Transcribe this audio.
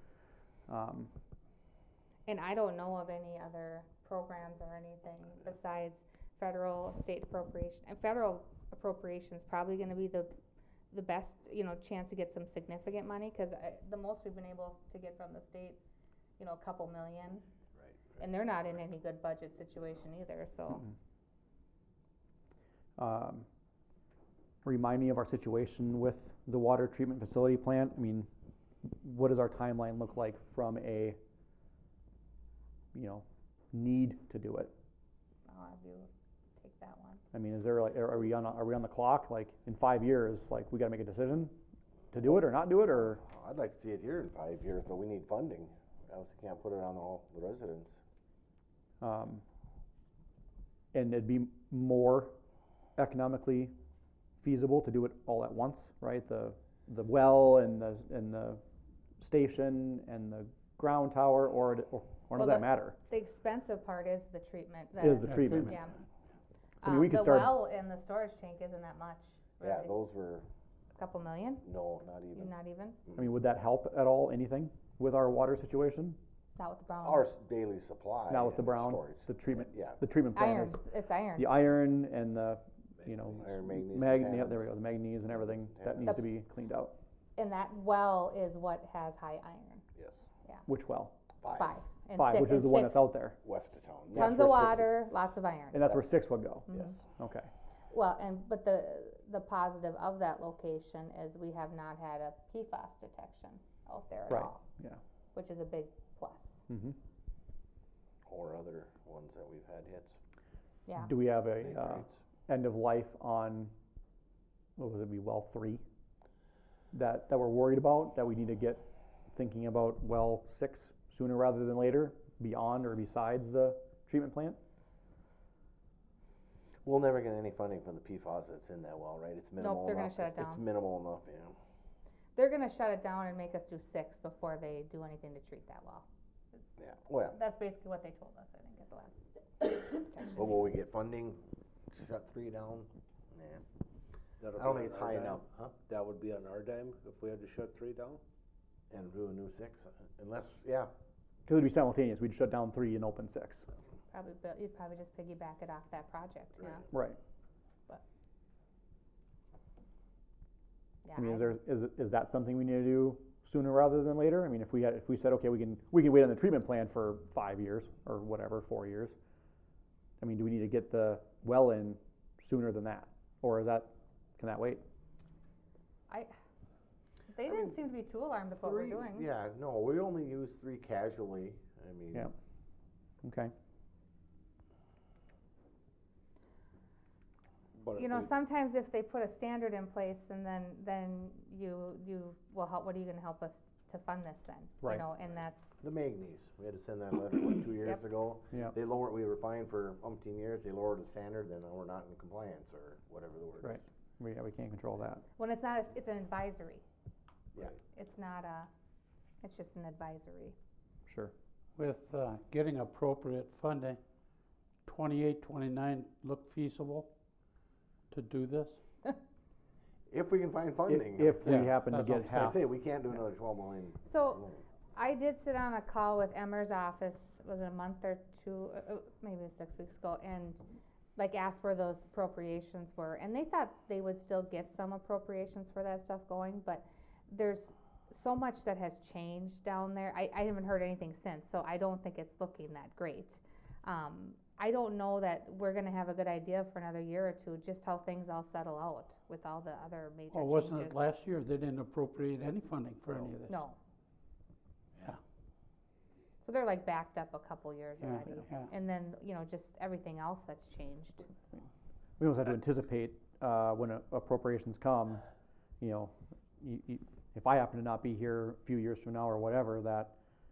Um, And I don't know of any other programs or anything besides federal, state appropriation, and federal appropriation's probably gonna be the, the best, you know, chance to get some significant money, cause I, the most we've been able to get from the state, you know, a couple million, Right. and they're not in any good budget situation either, so. mm-mm. Um, remind me of our situation with the water treatment facility plant. I mean, what does our timeline look like from a, you know, need to do it? I'll have you take that one. I mean, is there like, are are we on, a- are we on the clock? Like, in five years, like, we gotta make a decision to do it or not do it, or? Oh, I'd like to see it here in five years, but we need funding. I also can't put it on all the residents. Um, and it'd be more economically feasible to do it all at once, right? The, the well and the, and the station and the ground tower, or, it- or, or does Well, that the- matter? The expensive part is the treatment, the, Is the treatment. yeah. So I mean, we Um, could start- The well and the storage tank isn't that much, Yeah, really, those were, a couple million, no, not even. not even, I mean, would that help at all, anything, with our water situation? not with the brown. Our s- daily supply. Now with the and brown, storage. the treatment, Yeah, the treatment plan Iron, is, it's iron. the iron and the, you know, iron, manganese. mag, and yeah, there we tannins. go, the manganese and everything, that Yeah. needs to The- be cleaned out. And that well is what has high iron, Yes, Which well? five, five. and Five, six- which is and the one that's six. out there. west of town. That's Tons where of six water, lots of iron. And that's where six would go, is- Yes, Mhm. okay. Well, and, but the, the positive of that location is we have not had a PFAS detection out there at Right, all. yeah. Which is a big plus, Mm-hmm. or other ones that we've had hits. yeah. Do we have a, big uh, rates. end of life on, what would it be, well three? That, that we're worried about, that we need to get thinking about well six sooner rather than later, beyond or besides the treatment plant? We'll never get any funding for the PFAS that's in that well, right? It's minimal enough. they're gonna shut It's- it It's down. minimal enough, yeah. They're gonna shut it down and make us do six before they do anything to treat that well. Yeah, well, That's basically what they told us, I think, at the last protection but meeting. will we get funding to shut three down? Nah, I don't think it's high enough, huh? That would be on our dime if we had to shut three down? And do a new six, uh, unless, yeah, Cause it'd be simultaneous, we'd shut down three and open six, Probably, bu- you'd probably just piggyback it off that project, yeah, Right. right? yeah. I mean, I- is there, is, is that something we need to do sooner rather than later? I mean, if we had, if we said, okay, we can, we can wait on the treatment plan for five years or whatever, four years. I mean, do we need to get the well in sooner than that? Or is that, can that wait? They I didn't mean, seem to be too alarmed with what we're Three- doing. Yeah, no, we only use three casually, I mean. Yeah. Okay. But You if know, we- sometimes if they put a standard in place and then, then you, you, well, how, what are you gonna help us to fund this then? Right. You know, and that's, The manganese, we had to send that letter, what, two years Yep. ago? Yeah. They lowered, we were fined for umpteen years, they lowered the standard, then we're not in compliance, or whatever the word is. Right. We, yeah, we can't control that. when it's not, a- it's an advisory. Yeah. It's not a, it's just an advisory. Sure. with uh, getting appropriate funding, 28, 29 look feasible to do this? If we can find I- funding. If we Yeah, happen to that's get what I'm saying. I half, say, we can't do another twelve million. So, loan. I did sit on a call with Emmer's office, was it a month or two, uh, uh, maybe six weeks ago, and like asked where those appropriations were, and they thought they would still get some appropriations for that stuff going, but there's so much that has changed down there, I, I haven't heard anything since, so I don't think it's looking that great. Um, I don't know that we're gonna have a good idea for another year or two, just how things all settle out with all the other major changes. Or wasn't it last year, they didn't appropriate any funding for any of this? No. Yeah. So they're like backed up a couple years Yeah, already. yeah. And then, you know, just everything else that's changed. we almost have to anticipate, uh, when a- appropriations come, you know, you, you, if I happen to not be here a few years from now or whatever, that